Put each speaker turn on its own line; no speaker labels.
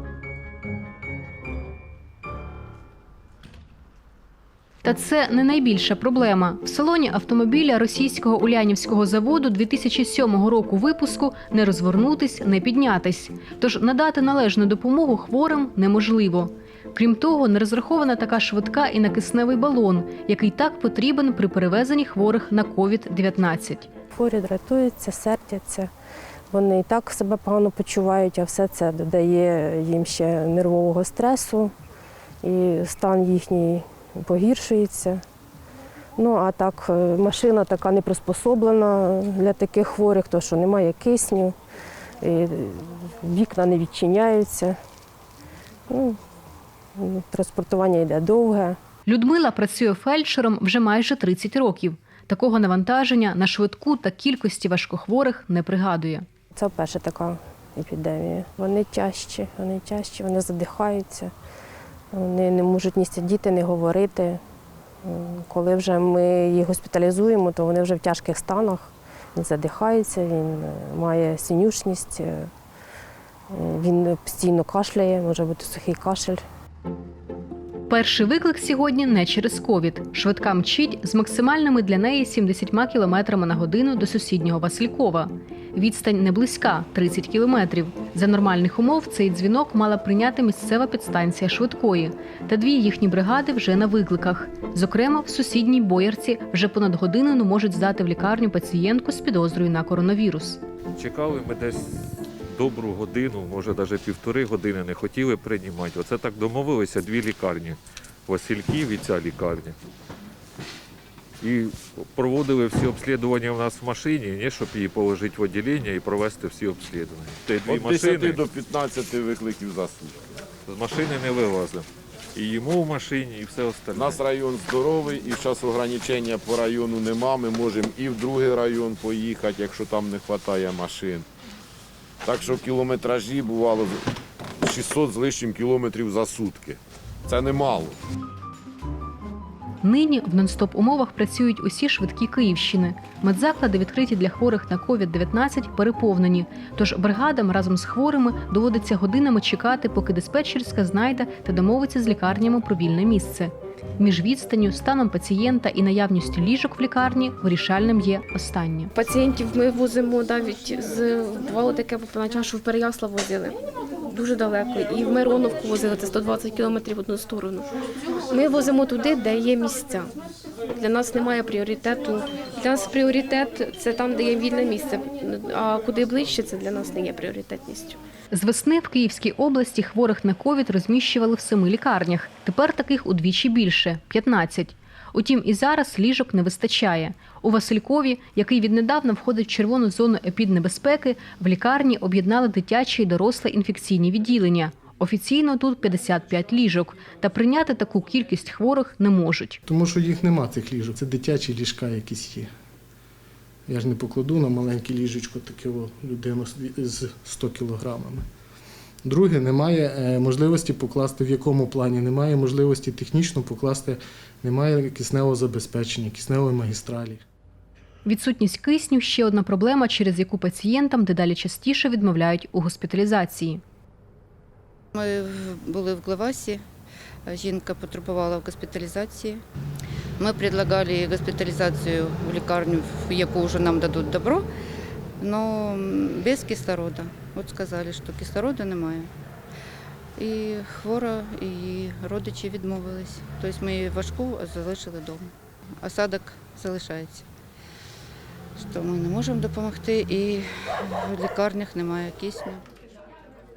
Та це не найбільша проблема. В салоні автомобіля російського улянівського заводу 2007 року випуску не розвернутись, не піднятись. Тож надати належну допомогу хворим неможливо. Крім того, не розрахована така швидка і на кисневий балон, який так потрібен при перевезенні хворих на COVID-19.
Хворі дратуються, сердяться. Вони і так себе погано почувають, а все це додає їм ще нервового стресу, і стан їхній погіршується. Ну а так, е, машина така не приспособлена для таких хворих, тому що немає кисню, і вікна не відчиняються. Ну, транспортування йде довге.
Людмила працює фельдшером вже майже 30 років. Такого навантаження на швидку та кількості важкохворих не пригадує.
Це вперше така епідемія. Вони тяжчі, вони тяжчі, вони задихаються, вони не можуть ні сидіти, ні говорити. Коли вже ми їх госпіталізуємо, то вони вже в тяжких станах. Він задихається, він е, має синюшність, е, він постійно кашляє, може бути сухий кашель.
Перший виклик сьогодні не через ковід. Швидка мчить з максимальними для неї 70 км на годину до сусіднього Василькова. Відстань не близька 30 кілометрів. За нормальних умов цей дзвінок мала прийняти місцева підстанція швидкої. Та дві їхні бригади вже на викликах. Зокрема, в сусідній боярці вже понад годину не можуть здати в лікарню пацієнтку з підозрою на коронавірус.
Чекали ми десь добру годину, може навіть півтори години не хотіли приймати. Оце так домовилися дві лікарні Васильків і ця лікарня. І проводили всі обслідування в нас в машині, не, щоб її положити в відділення і провести всі обслідування. Те дві
Від 10
машини
до 15 викликів за сутки.
з машини не вилазимо. І йому в машині, і все
У
остальне.
нас район здоровий і зараз ограничення по району нема. Ми можемо і в другий район поїхати, якщо там не вистачає машин. Так що кілометражі бувало 600 з лишнім кілометрів за сутки. Це немало.
Нині в нон-стоп умовах працюють усі швидкі Київщини. Медзаклади, відкриті для хворих на COVID-19, переповнені. Тож бригадам разом з хворими доводиться годинами чекати, поки диспетчерська знайде та домовиться з лікарнями про вільне місце. Між відстанню, станом пацієнта і наявністю ліжок в лікарні вирішальним є останнє.
Пацієнтів ми возимо навіть з бувало таке поначалу, що в Переяслав возили дуже далеко, і в Мироновку возили це 120 кілометрів в одну сторону. Ми возимо туди, де є місця. Для нас немає пріоритету. Для нас пріоритет це там, де є вільне місце. А куди ближче, це для нас не є пріоритетністю.
З весни в Київській області хворих на ковід розміщували в семи лікарнях. Тепер таких удвічі більше 15. Утім, і зараз ліжок не вистачає. У Василькові, який віднедавна входить в червону зону епіднебезпеки, в лікарні об'єднали дитячі і доросле інфекційні відділення. Офіційно тут 55 ліжок, та прийняти таку кількість хворих не можуть.
Тому що їх нема цих ліжок, це дитячі ліжка якісь є. Я ж не покладу на маленьке ліжечко таке людину з- з 100 кілограмами. Друге, немає е, можливості покласти в якому плані, немає можливості технічно покласти, немає кисневого забезпечення, кисневої магістралі.
Відсутність кисню ще одна проблема, через яку пацієнтам дедалі частіше відмовляють у госпіталізації.
Ми були в Главасі, жінка потребувала в госпіталізації. Ми предлагали госпіталізацію в лікарню, в яку вже нам дадуть добро, але без кислорода. От сказали, що кислороду немає. І хвора, і її родичі відмовились. Тобто ми її важку залишили вдома. Осадок залишається. Що ми не можемо допомогти, і в лікарнях немає кисню.